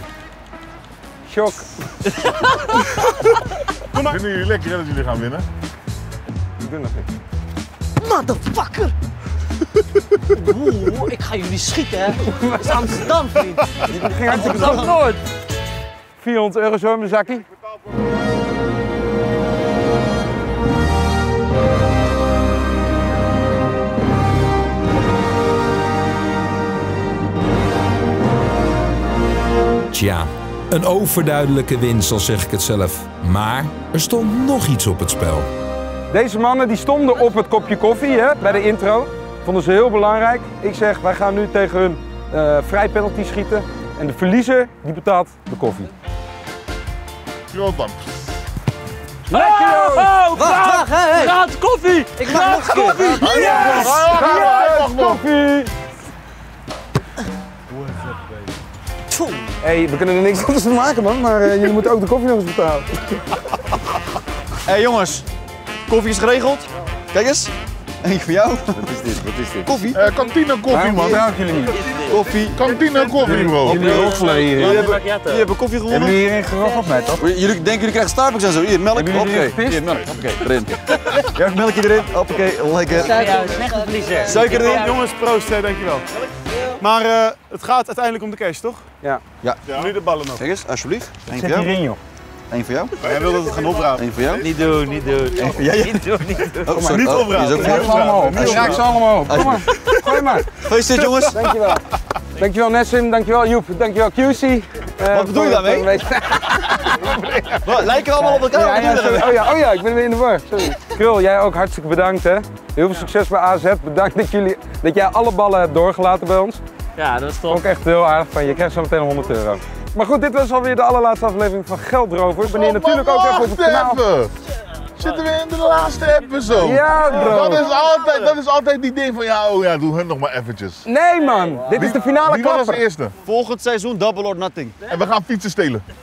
Shock. Vinden jullie lekker hè, dat jullie gaan winnen? Ik doe nog niks. Motherfucker. Oeh, ik ga jullie schieten, hè. Dat is Amsterdam, vriend. Dit ging hartstikke goed. nooit. 400 euro zo in mijn zakkie. Tja, Een overduidelijke winst, al zeg ik het zelf. Maar er stond nog iets op het spel. Deze mannen die stonden op het kopje koffie hè, bij de intro. Vonden ze heel belangrijk. Ik zeg, wij gaan nu tegen hun eh vrij penalty schieten. En de verliezer die betaalt de koffie. Man. Lekker joh! Oh, Wacht, wacht, hé, hé. Gratis koffie! Ik mag nog. Hij mag nog. Koffie! Hé, hey, we kunnen er niks anders van maken man, maar eh, jullie moeten ook de koffie nog eens betalen. Hé hey, jongens, koffie is geregeld. Kijk eens. Eén voor jou. Wat is dit? Wat is dit? Koffie. Eh, kantine koffie, Waarom man. gebruiken jullie niet? Koffie. Kantine koffie, bro. Jullie roffelen Jullie hierin. hebben, jullie hebben koffie Hebben gewonnen. jullie hierin geroffeld met toch? Jullie denken jullie krijgen Starbucks en zo. Hier, melk. Hebben jullie Hoppakee. gepist? Hier, melk. Hoppakee, erin. Ja, melkje erin. Hoppakee, lekker. Slechte verliezer. Suiker erin. Jongens, proost, dankjewel. Maar eh, het gaat uiteindelijk om de cash, toch? Ja. Ja. Nu de ballen nog. Kijk eens, alsjeblieft. Eén voor jou. joh. Eén voor jou. Jij wil dat het gaan oprapen. Eén voor jou. Niet doen, niet doen. Ja, ja. Niet doen, niet doen. Oh, sorry. Niet Oh, ook Raak ze allemaal op. Raak ze allemaal op. Kom maar. Gooi maar. Gefeliciteerd jongens. Dankjewel. Dankjewel Nessim, dankjewel Joep, dankjewel QC. Eh, Wat bedoel je daarmee? Lijken allemaal op elkaar? Ja, ja, oh, ja, oh ja, ik ben weer in de war. Sorry. Krul, jij ook hartstikke bedankt hè. Heel veel succes bij AZ. Bedankt dat, jullie, dat jij alle ballen hebt doorgelaten bij ons. Ja, dat is Ook top. echt heel aardig van je. Je krijgt zo meteen 100 euro. Maar goed, dit was alweer de allerlaatste aflevering van Geldrovers. Abonneer Oh, natuurlijk ook even op het kanaal. even. Zitten we in de laatste episode? Ja bro. Dat is, altijd, dat is altijd die ding van ja, oh ja, doe hun nog maar eventjes. Nee man, dit is de finale Wie was als klapper. eerste? Volgend seizoen double or nothing. En we gaan fietsen stelen.